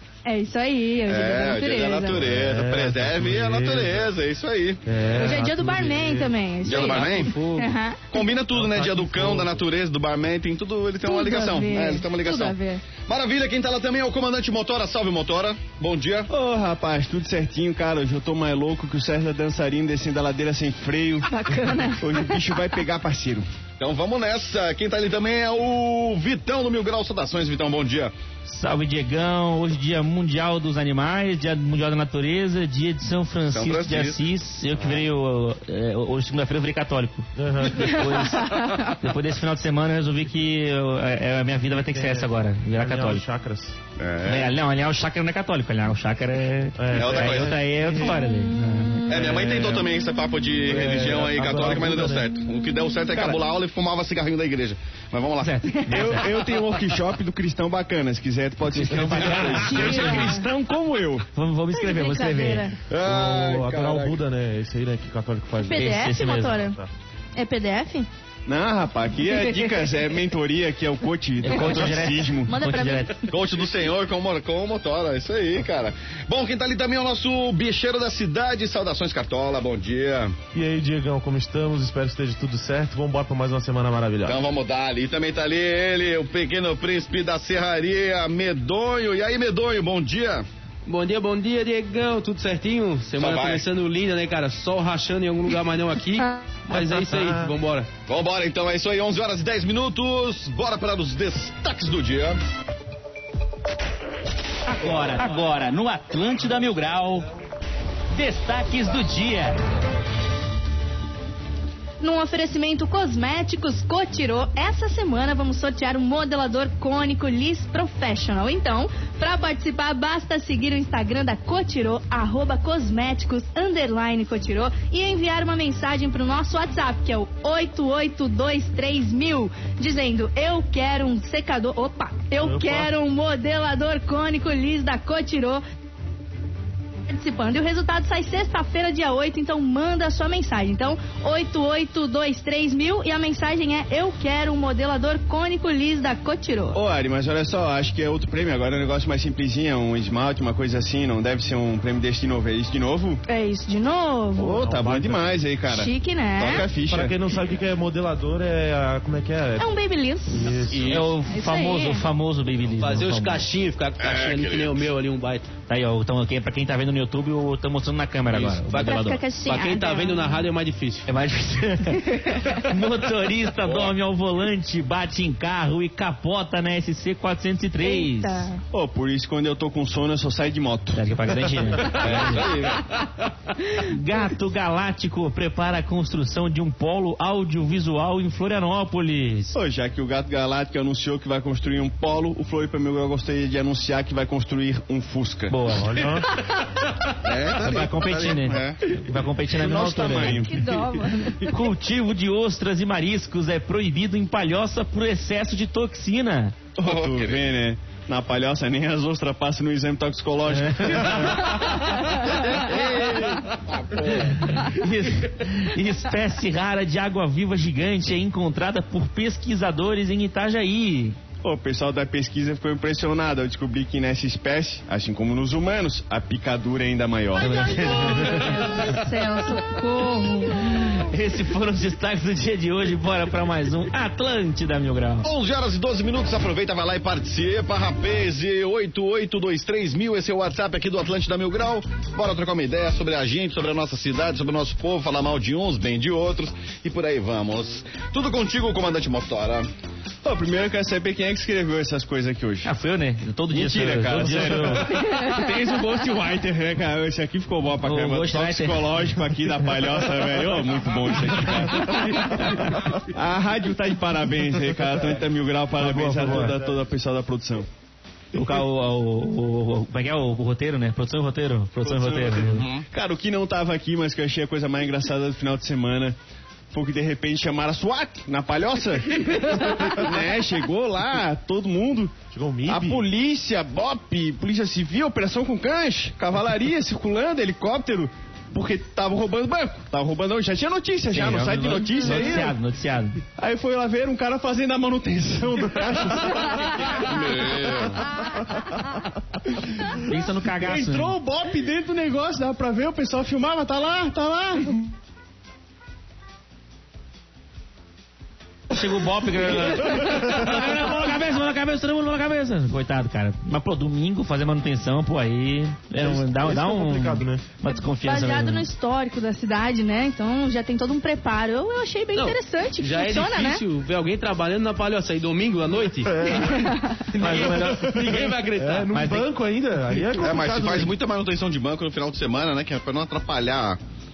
É isso aí, hoje é, o dia dia da da natureza. natureza. É, Preserve a natureza. natureza, é isso aí. Hoje é dia do barman também. é isso Dia do aí. barman? Aham. Combina tudo, né? Tá Dia do com cão, fogo. da natureza, do barman, tem tudo, ele tem uma Tudo a ligação. ver, É, eles têm uma ligação. tudo a ver. Maravilha, quem tá lá também é o comandante Motora. Salve, Motora. Bom dia. Ô rapaz, tudo certinho, cara. Hoje eu tô mais louco que o César dançarino descendo a ladeira sem freio. Bacana. Hoje o bicho vai pegar, parceiro. Então vamos nessa. Quem tá ali também é o Vitão do Mil Grau. Saudações, Vitão, bom dia. Salve Diegão, hoje dia mundial dos animais, dia mundial da natureza, dia de São Francisco, São Francisco. de Assis. Eu que virei, o- é, hoje segunda-feira eu virei católico. Depois, depois desse final de semana eu resolvi que eu- é, a minha vida vai ter que ser essa agora, virar católico. chakras. É. É. Não, alinhar o chakra não é católico, alinhar o chakra é... É, outra aí coisa. outra- aí é outra história. né? Hum. É, minha mãe tentou também esse papo de religião aí católica, mas não deu certo. O que deu certo é que acabou a aula e fumava cigarrinho da igreja. Mas vamos lá. Tá Certo. Eu, eu tenho um workshop do Cristão Bacana. Se quiser, tu pode se inscrever. Mentira. Cristão como eu. Vou, vou me escrever, vou escrever. Tá Brincadeira. Ai, o adorar o caraca. Buda, né? Esse aí, né? Que católico faz. né? PDF, esse mesmo. motora? Tá. É PDF? Não, rapaz, aqui é dicas, é mentoria, aqui é o coach do Eu conto direto. racismo. Manda Conto pra mim. direto. Coach do Senhor com, mo- com motora, isso aí, cara. Bom, quem tá ali também é o nosso bicheiro da cidade. Saudações, Cartola, bom dia. E aí, Diegão, como estamos? Espero que esteja tudo certo. Vamos embora pra mais uma semana maravilhosa. Então vamos dar ali. E também tá ali ele, o pequeno príncipe da serraria, Medonho. E aí, Medonho, bom dia. Bom dia, bom dia, Diegão. Tudo certinho? Semana Só vai. começando linda, né, cara? Sol rachando em algum lugar, mas não aqui. Mas é isso aí, vambora. Vambora então, é isso aí, 11 horas e 10 minutos. Bora para os destaques do dia. Agora, agora, no Atlântida Mil Grau, destaques do dia. Num oferecimento Cosméticos Cotirô, essa semana vamos sortear um modelador cônico Liz Professional. Então, para participar, basta seguir o Instagram da Cotirô, arroba cosméticos, underline Cotirô, e enviar uma mensagem para o nosso WhatsApp, que é o 8823000, dizendo, eu quero um secador, opa, eu Opa. quero um modelador cônico Liz da Cotirô, participando. E o resultado sai sexta-feira, dia 8, então manda a sua mensagem. Então, 8823000 mil e a mensagem é Eu quero um modelador cônico Liz da Cotirô. Ô Ari, mas olha só, acho que é outro prêmio agora, é um negócio mais simplesinho, é um esmalte, uma coisa assim, não deve ser um prêmio desse de novo. É isso de novo? É isso de Ô, novo? tá bom demais aí, cara. Chique, né? Toca a ficha. Pra quem não sabe o que que é modelador, é a... Como é que é? É um Babyliss. É o Isso famoso, aí. famoso Babyliss. Fazer né, o os famoso. cachinhos, ficar com caixinha ali, que nem o meu ali, um baita. Tá aí, ó. Então, quem, pra quem tá vendo no YouTube, eu tô mostrando na câmera Isso. agora. o Vai Pra modelador. ficar cacheada. Pra quem tá vendo na rádio é mais difícil. É mais difícil. Motorista dorme ao volante, bate em carro e capota na SC 403. Eita. Pô, por isso quando eu tô com sono eu só saio de moto. Acho que é pra garantir, né? É Gato Galáctico prepara a construção de um polo audiovisual em Florianópolis. Pô, já que o Gato Galáctico anunciou que vai construir um polo, o Floripa Mil Grau gostaria de anunciar que vai construir um Fusca. Boa. Olha, É, tá ali, Vai competir, ali. né? É. Vai competir na Do mesma nosso altura. tamanho. Que dó, mano. Cultivo de ostras e mariscos é proibido em palhoça por excesso de toxina. tu vê, né? Na palhoça nem as ostras passam no exame toxicológico. É. Es- Espécie rara de água-viva gigante é encontrada por pesquisadores em Itajaí. Pô, o pessoal da pesquisa ficou impressionado ao descobrir que nessa espécie, assim como nos humanos, a picadura é ainda maior. Meu Deus do céu, socorro. Esses foram os destaques do dia de hoje. Bora pra mais um Atlântida Mil Grau. 11 horas e 12 minutos, aproveita, vai lá e participa, rapaz, e 8823000, esse é o WhatsApp aqui do Atlântida Mil Grau, bora trocar uma ideia sobre a gente, sobre a nossa cidade, sobre o nosso povo, falar mal de uns, bem de outros, e por aí vamos. Tudo contigo, comandante Motora. Pô, primeiro eu quero saber quem é que escreveu essas coisas aqui hoje. Ah, foi eu, né? Todo dia Mentira, sou eu, cara, Todo dia sério. sou eu. Tens um Ghostwriter, né, cara? Esse aqui ficou bom pra O caramba. Ghostwriter. Toxicológico aqui da palhoça, velho. Ô, muito bom isso aqui, cara. A rádio tá de parabéns aí, cara. 30 mil graus, parabéns Tá bom, tá a bom. toda, toda a pessoal da produção. O, ca- o, o, o- o- como é que é o, o roteiro, né? Produção e roteiro. Produção e roteiro. Cara, o que não tava aqui, mas que eu achei a coisa mais engraçada do final de semana. Foi que de repente chamaram a SWAT na palhoça. né? Chegou lá, todo mundo. Chegou um MIB. A polícia, BOP, polícia civil, operação com cães, cavalaria circulando, helicóptero, porque estavam roubando banco. Estavam roubando, já tinha notícia, já no site de notícia aí. né? é Noticiado, noticiado. Aí foi lá ver um cara fazendo a manutenção do caixa. Pensa no cagaço. né? Entrou o BOP dentro do negócio, dava pra ver, o pessoal filmava, tá lá, tá lá. Chegou o Bop, cara. Mão na cabeça, mão na cabeça, todo mundo mão na cabeça. Coitado, cara. Mas, pô, domingo fazer manutenção, pô, aí. É um, dá, Isso dá que é um. complicado, né? Uma desconfiança. Baseado no mesmo. histórico da cidade, né? Então já tem todo um preparo. Eu, eu achei bem Não, interessante. Já Funciona, é né? difícil ver alguém trabalhando na palhoça aí domingo à noite. Mas o melhor. Ninguém vai É, acreditar. num Mas tem- banco ainda. Aí é É, mas se complicado, faz né? muita manutenção de banco no final de semana, né, que é pra não atrapalhar